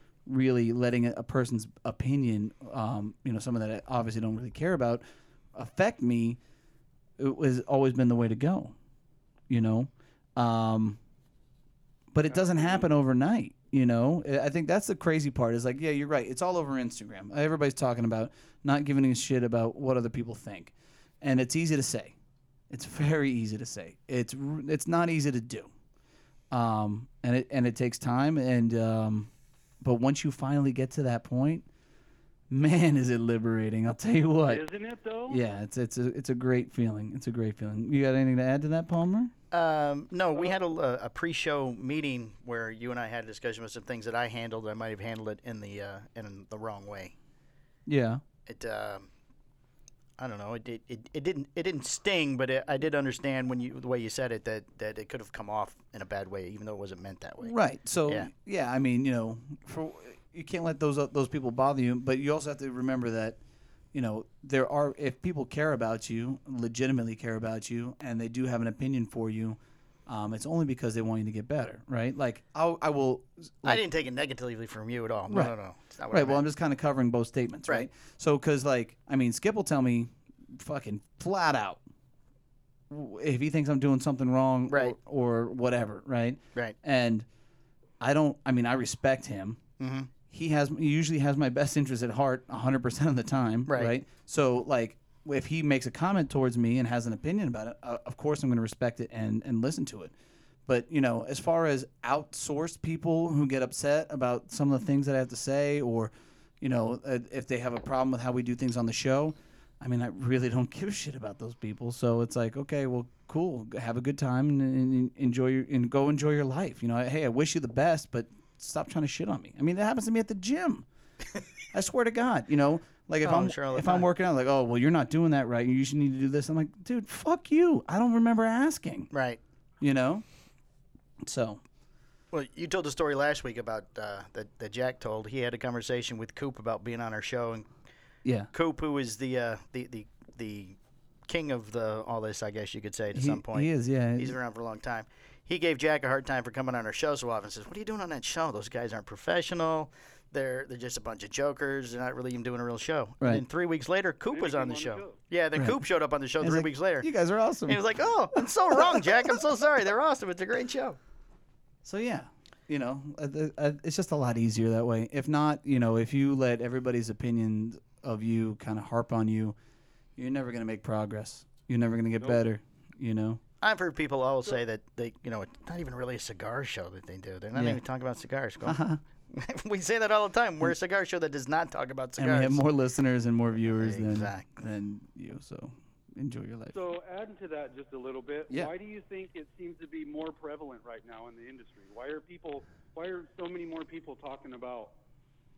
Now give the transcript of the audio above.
really letting a- a person's opinion, um, you know, someone that I obviously don't really care about, affect me it was always been the way to go, you know. Um, but it doesn't happen overnight. You know, I I think that's the crazy part. Is like, yeah, you're right. It's all over Instagram. Everybody's talking about not giving a shit about what other people think, and it's easy to say. It's very easy to say. It's r- it's not easy to do, um, and it and it takes time. And um, but once you finally get to that point, man, is it liberating! I'll tell you what. Isn't it though? Yeah, it's it's a it's a great feeling. It's a great feeling. You got anything to add to that, Palmer? Um, no, we had a, l- a pre-show meeting where you and I had a discussion about some things that I handled. I might have handled it in the uh, in the wrong way. Yeah. It, um, I don't know. It, it, it, it didn't it didn't sting, but it, I did understand when you the way you said it that, that it could have come off in a bad way, even though it wasn't meant that way. Right. So Yeah. yeah. I mean, you know, for you can't let those uh, those people bother you, but you also have to remember that, you know, there are if people care about you, legitimately care about you, and they do have an opinion for you, um, it's only because they want you to get better, right? Like I'll, I will. I didn't take it negatively from you at all. No, Right. no, no. It's not what I Right. Well, meant. I'm just kind of covering both statements, right? Right. So, because like, I mean, Skip will tell me, fucking flat out, w- if he thinks I'm doing something wrong, Right. or, or whatever, right? Right. And I don't. I mean, I respect him. Mhm. He has he usually has my best interest at heart 100 percent of the time, Right. right? So like. If he makes a comment towards me and has an opinion about it, uh, of course I'm going to respect it and, and listen to it. But you know, as far as outsourced people who get upset about some of the things that I have to say, or you know, uh, if they have a problem with how we do things on the show, I mean, I really don't give a shit about those people. So it's like, okay, well, cool, G- have a good time and, and and enjoy your and go enjoy your life. You know, hey, I wish you the best, but stop trying to shit on me. I mean, that happens to me at the gym. I swear to God, you know, like if Oh, I'm I'm sure all the if I'm time. working out, like, oh, well, you're not doing that right. You should need to do this. I'm like, dude, fuck you. I don't remember asking. right. You know. So Well, you told the story last week about uh, that that Jack told. He had a conversation with Coop about being on our show, and yeah, Coop, who is the uh, the the the king of the all this, I guess you could say, to he, some point. he is. Yeah, He's been around for a long time. He gave Jack a hard time for coming on our show so often. Says, "What are you doing on that show? Those guys aren't professional. They're they're just a bunch of jokers. They're not really even doing a real show." Right. And then three weeks later, Coop was came on the on the show. show. Yeah, then Right. Coop showed up on the show I was three like, weeks later. You guys are awesome. And he was like, "Oh, I'm so wrong, Jack. I'm so sorry. They're awesome. It's a great show." So yeah, you know, uh, th- uh, it's just a lot easier that way. If not, you know, if you let everybody's opinion of you kind of harp on you, you're never gonna make progress. You're never gonna get better. You know. I've heard people always say that they, you know, it's not even really a cigar show that they do. They're not Yeah. even talking about cigars. Go- we say that all the time. We're a cigar show that does not talk about And cigars. we have more listeners and more viewers Exactly. than than you. So enjoy your life. So adding to that just a little bit, Yeah. why do you think it seems to be more prevalent right now in the industry? Why are people? Why are so many more people talking about